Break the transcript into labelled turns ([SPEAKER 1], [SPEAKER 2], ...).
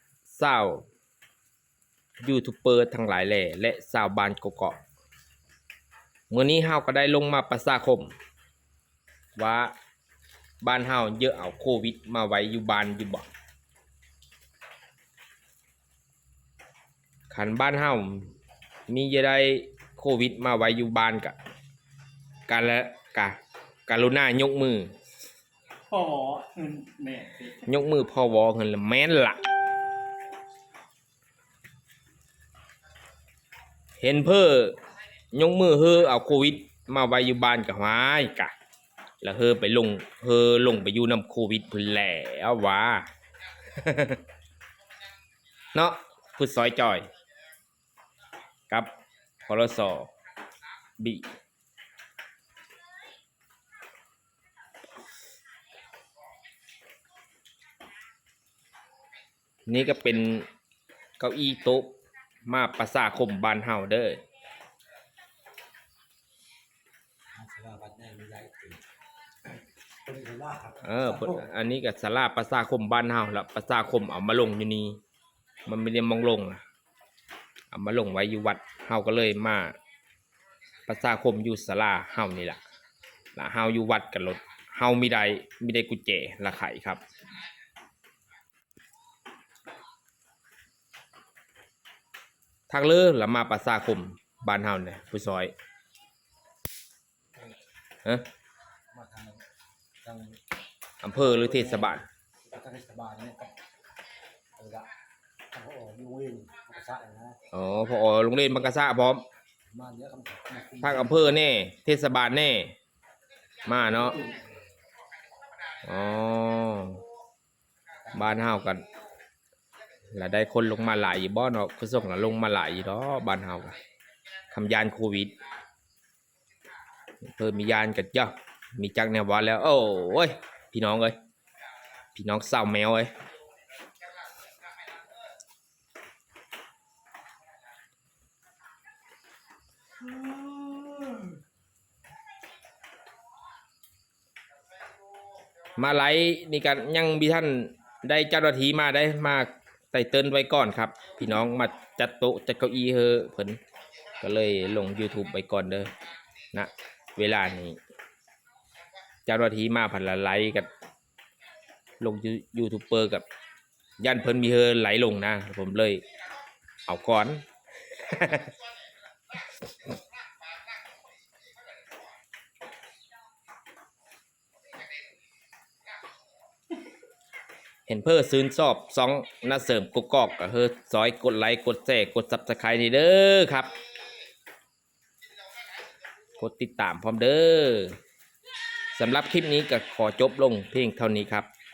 [SPEAKER 1] สาวยูทูบเบอร์ทั้งหลายแหล่และสาวบ้านกกอกเมื่อนี้เฮาก็ได้ลงมาประสาคม ว่าบ้านเฮาเยอะเอาโควิดมาไว้อยู่บ้านอยู่บ่ขันบ้านเฮามีจะได้โควิดมาไว้อยู่บ้านกะการละกะการุณายกมือ
[SPEAKER 2] พอเงินแม่สิ
[SPEAKER 1] ยกมือพอวอเงินละแม่นละเห็นเพื่อยกมือเฮอเอาโควิด มาไว้อยู่บ้านกับไม้กะ แล้วเฮอไปลงเฮอลงไปอยู่น้ำโควิดพุ่นแหล้ววะเนาะพุดซอยจอย กับพลสบี นี่ก็เป็นเก้าอี้โต๊ะมาประสาคมบ้านเฮาเด้อ
[SPEAKER 3] สลาบัดแน่มีหลายตีเป็นสลาครับ
[SPEAKER 1] เออเพิ่นอันนี้ก็สลาประสาคมบ้านเฮาละประสาคมเอามาลงอยู่นี่มันไม่ได้มองลงอะเอามาลงไว้อยู่วัดเฮาก็เลยมาประสาคมอยู่ศาลาเฮานี่แหละละเฮาอยู่วัดกันรถเฮามีได้มีได้กุญแจละไขครับ ทางเลือละมาประสาคมบ้านเฮาเนี่ยผู้ซอยฮะ
[SPEAKER 3] มาทางทาง
[SPEAKER 1] อำเภอหรือเทศบาล
[SPEAKER 3] ทางเทศบาลเนี่ยครับเอาละทางเขาออกยูเวนภาษานะ
[SPEAKER 1] อ๋อพอโรงเรียนบังกะซาพร้อม
[SPEAKER 3] มาเยอะคำถามมาคุย
[SPEAKER 1] ทางอำเภอแน่เทศบาลแน่มาเนาะอ๋อบ้านเฮากัน แล้วได้คนลงมาหลายอยู่บ่เนาะคือส่งแล้วลงมาหลายอยู่เนาะบ้านเฮาคำยานโควิด เพิ่มมียานกันจ้ะมีจักแนววันแล้ว โอ้ย พี่น้องเอ้ยพี่น้องสาแมวเอ้ยมาไลฟ์นี่กันยังมีท่านได้เจ้าหน้าที่มาได้มา เติ้นไว้ก่อนครับ พี่น้องมาจัดโต๊ะจัดเก้าอี้เฮอเพิ่นก็เลยลง YouTube ไปก่อนเด้อนะเวลานี้เจ้าหน้าที่มาผันละไลฟ์กับลงยูทูบเบอร์กับย่านเพิ่นมีเฮอไหลลงนะ ผมเลยเอาก่อน เห็นเพื่อซื้นชอบสองน่าเสริมกกอกก็เฮ้อซอยกดไลค์กดแชร์กดซับสไครต์นี่เด้อครับ กดติดตามพร้อมเด้อสำหรับคลิปนี้ก็ขอจบลงเพียงเท่านี้ครับ